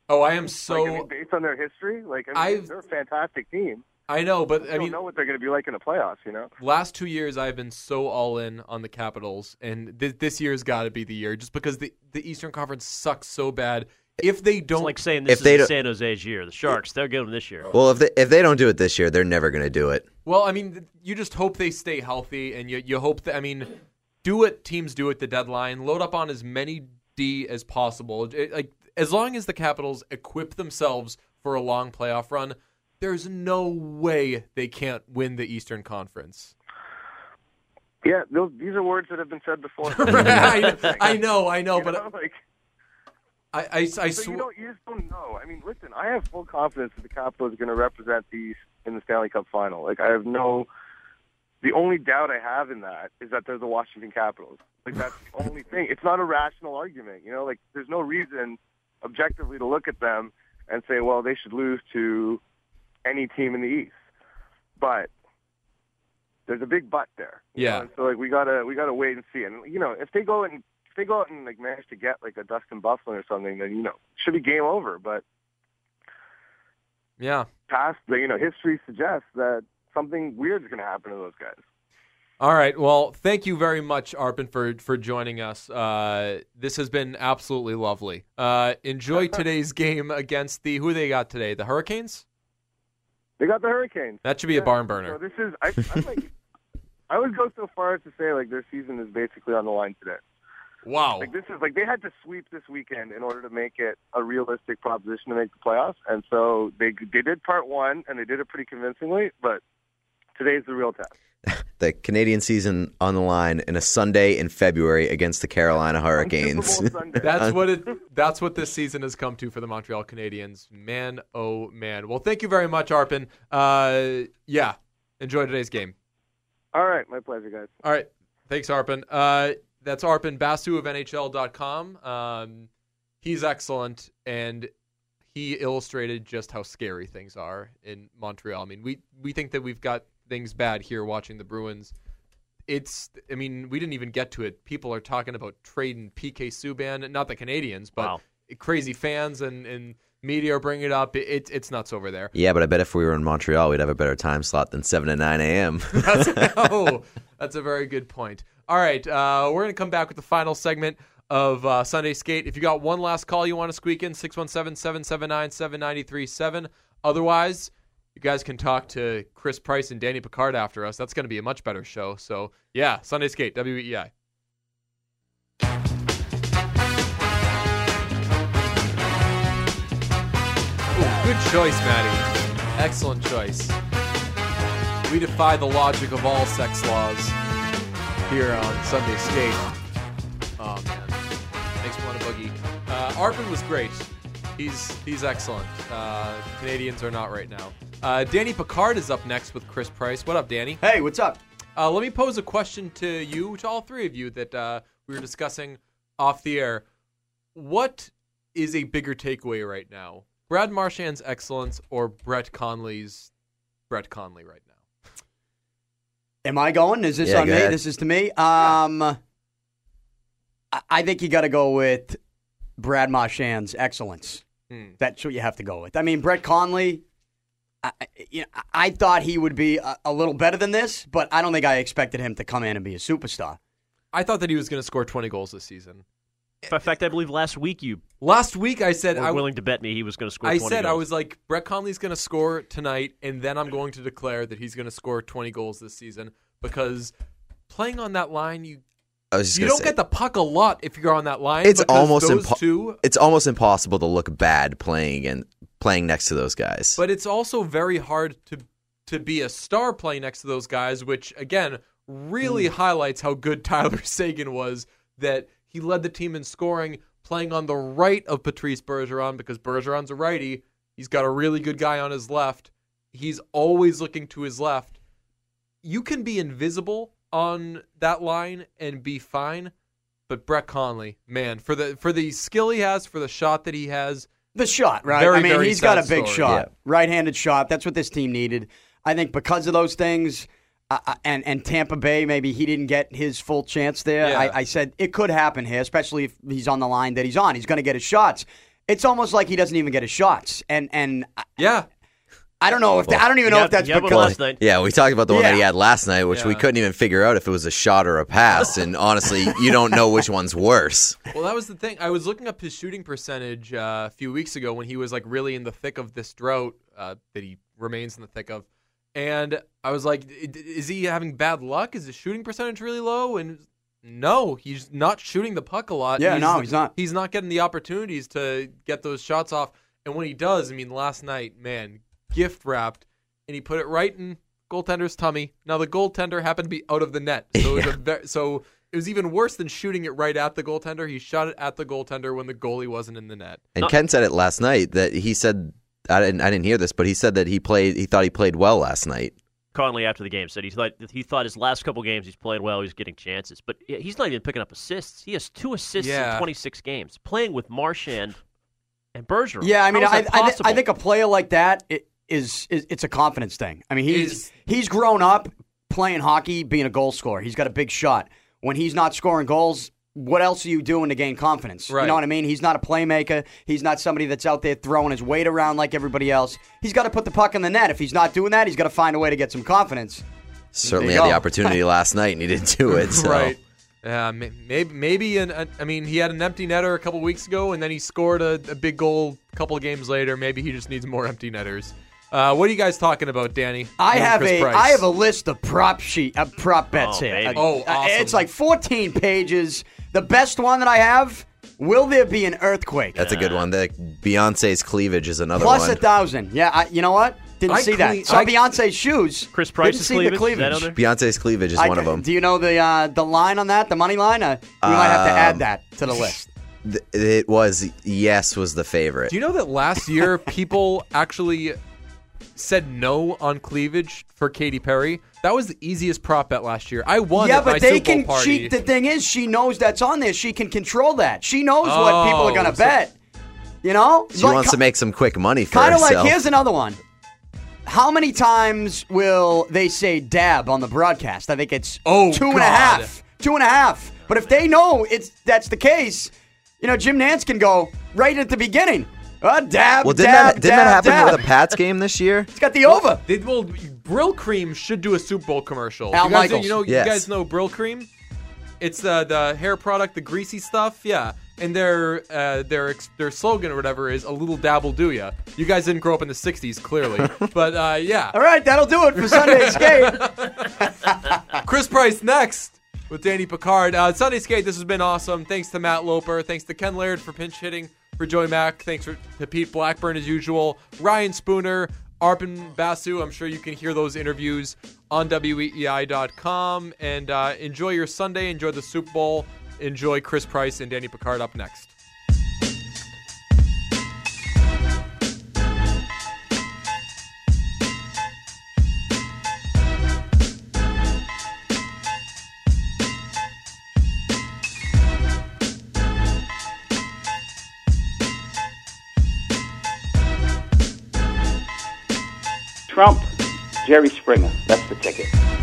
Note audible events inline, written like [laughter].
oh, I am like, I so mean, based on their history, like I mean, they're a fantastic team. I know, but I I don't mean, know what they're going to be like in the playoffs. You know, last two years I've been so all in on the Capitals, and th- this year's got to be the year, just because the the Eastern Conference sucks so bad. If they don't, like saying this If is don't- San Jose's year. The Sharks, they'll get them this year. Well, if they, if they don't do it this year, they're never going to do it. Well, I mean, you just hope they stay healthy, and you you hope that I mean, do what teams do at the deadline. Load up on as many D as possible. It- like as long as the Capitals equip themselves for a long playoff run, there's no way they can't win the Eastern Conference. yeah, those, these are words that have been said before. [laughs] I, I know, I know, [laughs] You but know, like, I I, I so you don't, you just don't know. I mean, listen, I have full confidence that the Capitals are going to represent the East in the Stanley Cup final. Like, I have no. The only doubt I have in that is that they're the Washington Capitals. Like, that's the [laughs] only thing. It's not a rational argument. You know, like, there's no reason objectively to look at them and say, well, they should lose to any team in the East. But there's a big but there. Yeah. know, so like we gotta we gotta wait and see. And you know, if they go and if they go out and like manage to get like a Dustin Byfuglien or something, then you know should be game over. But Yeah. past you know history suggests that something weird is going to happen to those guys. All right. Well, thank you very much, Arpon, for for joining us. Uh, this has been absolutely lovely. Uh, enjoy [laughs] today's game against the who they got today, the Hurricanes. They got the Hurricanes. That should be a Yeah, barn So burner. this is I, I'm like I would go so far as to say like their season is basically on the line today. Wow. Like this is like they had to sweep this weekend in order to make it a realistic proposition to make the playoffs, and so they they did part one and they did it pretty convincingly. But today's the real test. The Canadian season on the line in a Sunday in February against the Carolina Hurricanes. Super Bowl [laughs] Sunday. That's what it. That's what this season has come to for the Montreal Canadiens. Man, oh man. Well, thank you very much, Arpon. Uh, yeah, enjoy today's game. All right, my pleasure, guys. All right, thanks, Arpon. Uh, that's Arpon Basu of NHL.com. Um, he's excellent, and he illustrated just how scary things are in Montreal. I mean, we we think that we've got things bad here watching the Bruins. It's, I mean, we didn't even get to it. People are talking about trading PK Subban, not the Canadiens, but Wow. crazy fans and, and media are bringing it up. It, it's nuts over there. yeah, but I bet if we were in Montreal, we'd have a better time slot than 7 to 9 a.m. [laughs] That's, [laughs] oh, that's a very good point. All right, uh, we're going to come back with the final segment of uh, Sunday Skate. If you got one last call you want to squeak in, 617 779 7937. Otherwise, you guys can talk to Chris Price and Danny Picard after us. That's going to be a much better show. So, yeah, Sunday Skate, E WEI. Good choice, Maddie. Excellent choice. We defy the logic of all sex laws here on Sunday Skate. Oh man, makes me want to boogie. Uh, Arpon was great. He's he's excellent. Uh, Canadiens are not right now. Uh, Danny Picard is up next with Chris Price. What up, Danny? Hey, what's up? Uh, let me pose a question to you, to all three of you that uh, we were discussing off the air. What is a bigger takeaway right now? Brad Marchand's excellence or Brett Connolly's Brett Connolly right now? Am I going? Is this Yeah, on me? ahead. This is to me. Um, I- I think you got to go with Brad Marchand's excellence. Hmm. That's what you have to go with. I mean, Brett Connolly. I, I- you know, I thought he would be a, a little better than this, but I don't think I expected him to come in and be a superstar. I thought that he was going to score 20 goals this season. In fact, I believe last week you Last week I said were I, willing to bet me he was going to score. I 20 said I was like Brett Connolly's going to score tonight, and then I'm going to declare that he's going to score 20 goals this season because playing on that line, you I was just you don't say, get the puck a lot if you're on that line. It's almost those impo- two. it's almost impossible to look bad playing and playing next to those guys. But it's also very hard to to be a star playing next to those guys, which again really Hmm. highlights how good [laughs] Tyler Seguin was. That he led the team in scoring, playing on the right of Patrice Bergeron because Bergeron's a righty. He's got a really good guy on his left. He's always looking to his left. You can be invisible on that line and be fine, but Brett Connolly, man, for the for the skill he has, for the shot that he has, The shot, right? Very, I mean, he's got a big story. shot, Yeah. right-handed shot. That's what this team needed. I think because of those things, uh, uh, and and Tampa Bay, maybe he didn't get his full chance there. Yeah. I, I said it could happen here, especially if he's on the line that he's on. He's going to get his shots. It's almost like he doesn't even get his shots, and and I- yeah, I don't know if that, I don't even know had- if that's he had one because last night. yeah, we talked about the one that he had last night, which we Yeah. couldn't even figure out if it was a shot or a pass. and honestly, you don't know which one's worse. [laughs] Well, that was the thing. I was looking up his shooting percentage uh, a few weeks ago when he was like really in the thick of this drought uh, that he remains in the thick of, and I was like, "I- "Is he having bad luck? Is his shooting percentage really low?" And no, he's not shooting the puck a lot. Yeah, no, he's not. He's not getting the opportunities to get those shots off. And when he does, I mean, last night, man, gift wrapped, and he put it right in goaltender's tummy. Now the goaltender happened to be out of the net, so it was a ve- so it was even worse than shooting it right at the goaltender. He shot it at the goaltender when the goalie wasn't in the net. And Ken said it last night that he said I didn't I didn't hear this, but he said that he played he thought he played well last night. Connolly after the game said he thought he thought his last couple games he's played well, he's getting chances, but he's not even picking up assists. He has two assists Yeah. in 26 games, playing with Marchand and Bergeron. Yeah, I mean, I, I, thi- possible? I think a player like that i- is, is it's a confidence thing. I mean, he's Is- he's grown up playing hockey, being a goal scorer. He's got a big shot. When he's not scoring goals, what else are you doing to gain confidence? Right. You know what I mean? He's not a playmaker. He's not somebody that's out there throwing his weight around like everybody else. He's got to put the puck in the net. If he's not doing that, he's got to find a way to get some confidence. Certainly had you the opportunity [laughs] last night and he didn't do it. So. Right. Yeah, maybe maybe an, an, I mean he had an empty netter a couple weeks ago, and then he scored a, a big goal a couple of games later. Maybe he just needs more empty netters. Uh, what are you guys talking about, Danny? I and have Chris a Price. I have a list of prop sheet uh, prop bets Oh, here. baby. Oh, uh, awesome. It's like 14 pages. The best one that I have. Will there be an earthquake? That's a good one. The Beyonce's cleavage is another Plus one. Plus a thousand. Yeah, I, you know what? Didn't I see cle- that. Saw I- Beyonce's shoes. Chris Didn't Price's see cleavage. the Is that cleavage. on? Beyonce's cleavage is I- one of them. Do you know the uh, the line on that? The money line? Uh, we might have to add Um, that to the list. Th- It was yes was the favorite. Do you know that last year [laughs] people actually said no on cleavage for Katy Perry? That was the easiest prop bet last year. I won. Yeah, at my but they Super can. Party. She, the thing is, she knows that's on there. She can control that. She knows what oh, people are going Oh, to so- bet. You know, She wants to make some quick money for Kind of herself. like here's another one. How many times will they say dab on the broadcast? I think it's Oh, two and a half. Two and a half. But if they know it's that's the case, you know, Jim Nantz can go right at the beginning. Uh, dab, well, didn't dab, that didn't dab, that happen dab. with the Pats game this year? [laughs] It's got the over. They, well, Brylcreem should do a Super Bowl commercial. Al you guys, Michaels. You know, Yes. you guys know Brylcreem. It's the the hair product, the greasy stuff. Yeah, and their uh, their ex- their slogan or whatever is "a little dabble do ya." You guys didn't grow up in the '60s, clearly, [laughs] but uh, yeah. All right, that'll do it for Sunday Skate. [laughs] Chris Price next with Danny Picard. Uh, Sunday Skate, this has been awesome. Thanks to Matt Loper. Thanks to Ken Laird for pinch hitting for Joey Mack. Thanks for, to Pete Blackburn as usual. Ryan Spooner, Arpon Basu, I'm sure you can hear those interviews on WEEI.com. And uh, enjoy your Sunday. Enjoy the Super Bowl. Enjoy Chris Price and Danny Picard up next. Trump, Jerry Springer. That's the ticket.